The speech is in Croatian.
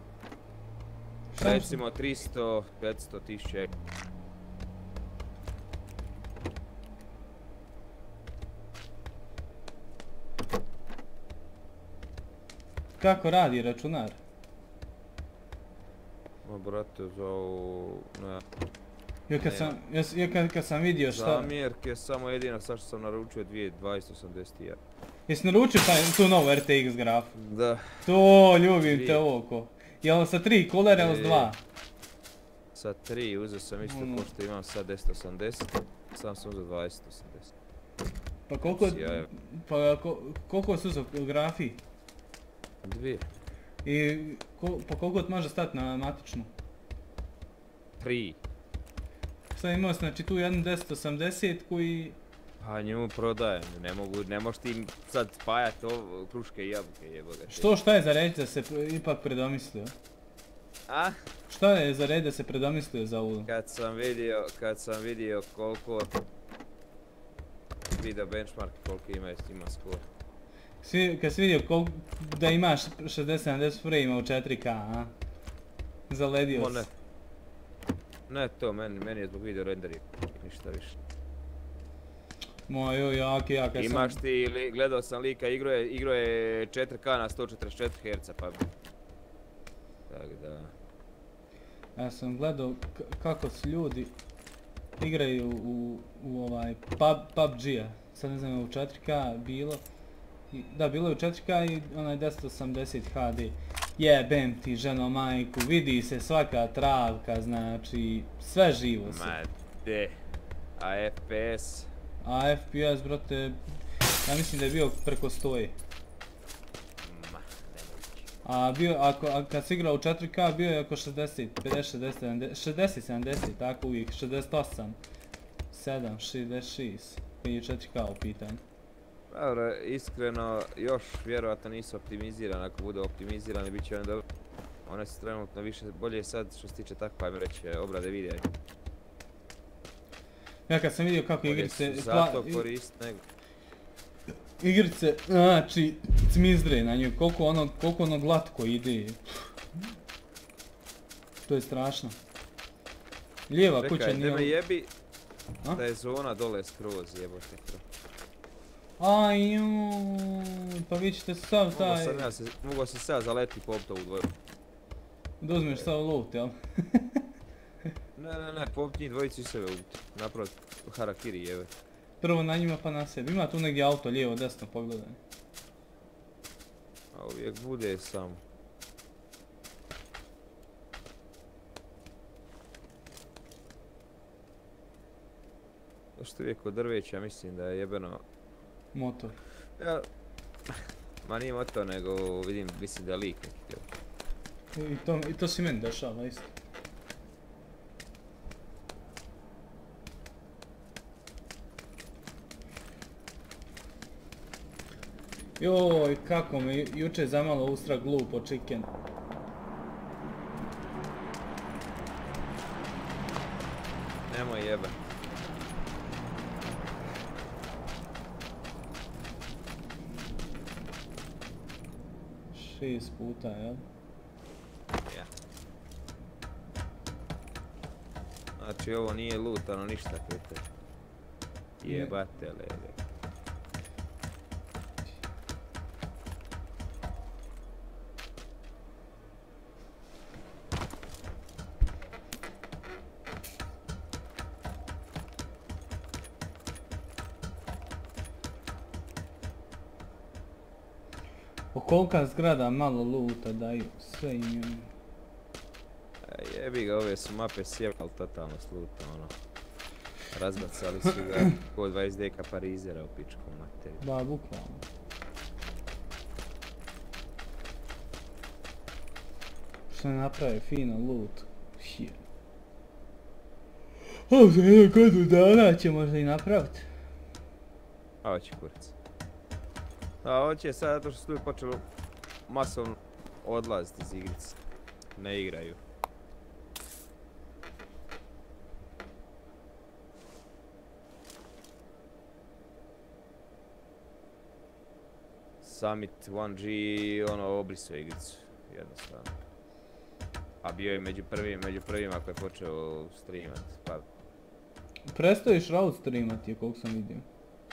se- Recimo 300, 500 tisuća. Kako radi računar? Ma brate, za ovu, ne, Ja kad sam, ja, ja kad, kad sam vidio šta... zamjerke, samo jedino sad što sam naručio 2281. Jesi naručio taj, tu novu RTX graf? Da. To, ljubim te oko. Jel sa tri kulera ili s dva? Sa 3 uzeo sam isto Ono. ko što imam sad 1080, sam sam uzeo 2080. Pa koliko, Sjajno. pa ko, koliko su uzeo grafiji? Dvije. I ko, koliko ti može stati na matičnu? 3. Sad imao znači tu jednu 1080 koji... Pa nju prodajem, ne mogu, ne možeš ti sad spajat ovo, kruške i jabuke jeboga. Što, šta je za reći da se ipak predomislio? A? Šta je za red da se predomislio za ovu? Kad sam vidio, kad sam vidio koliko video benchmark koliko ima, ima score. Svi, kad si vidio da imaš 60-70 frame u 4K, a? Zaledio si. ne. Ne to, meni, meni je zbog video renderi, ništa više. Moj, joj, ja, kad Imaš sam... ti, li, gledao sam lika, igro je, igro je 4K na 144 Hz, pa... Tak da... Ja sam gledao kako su ljudi igraju u, u ovaj pub, PUBG-a. Sad ne znam je u 4K bilo. Da, bilo je u 4K i onaj 1080 HD. Jebem ti ženo majku, vidi se svaka travka, znači sve živo se. Ma de. A FPS? A FPS, brate, ja mislim da je bio preko 100. Ma, nemoguće. A bio, ako, a kad si igrao u 4K bio je oko 60, 50, 60, 70, 60, 70, tako uvijek, 68, 7, 66, kad je 4K u pitanju. Dobro, iskreno, još vjerojatno nisu optimizirani, ako bude optimizirani bit će oni dobro. One su trenutno više, bolje sad što se tiče tako, ajmo reći, e, obrade videa. Ja kad sam vidio kako igrice, zato korist nego... igrice, znači, cmizdre na nju, koliko ono, koliko ono glatko ide. To je strašno. Lijeva kuća Čekaj, nije... da me jebi, A? da je zona dole skroz jebote. Bro. Aj, joj, pa vi ćete sav taj, sam ja se, mogu sam sad zaleti po optovu dvoju. da uzmeš sav loot, jel? Ne, ne, ne, po njih dvojici sebe ubiti. Napravit harakiri jebe. Prvo na njima pa na sebi. Ima tu negdje auto, lijevo, desno, pogledaj. A uvijek bude samo. Zašto uvijek kod drveća mislim da je jebeno... Motor. Ja, ma nije moto nego vidim, mislim da lik neki. jel. I to, I to si meni dešava isto. Joj, kako me ju- juče zamalo ustra glupo chicken. Nemoj jebe. Šest puta, jel? Ja. Znači ovo nije lutano ništa pete. Jebate lede. Kolika zgrada malo luta daju, sve im je. E, Jebi ga, ove su mape sjevali totalno sluta, ono. Razbacali su ga ko 20 deka parizera u pičku materiju. Da, bukvalno. Što ne naprave fino loot. Shit. O, za jednu godinu dana će možda i napraviti. A hoće kurac. A hoće sad zato što su ljudi počeli masovno odlaziti iz igrice. Ne igraju. Summit 1G ono obrisao igricu, jednostavno. A bio je među prvim, među prvima koji je počeo streamat, pa Prestojiš route streamati, koliko sam vidio.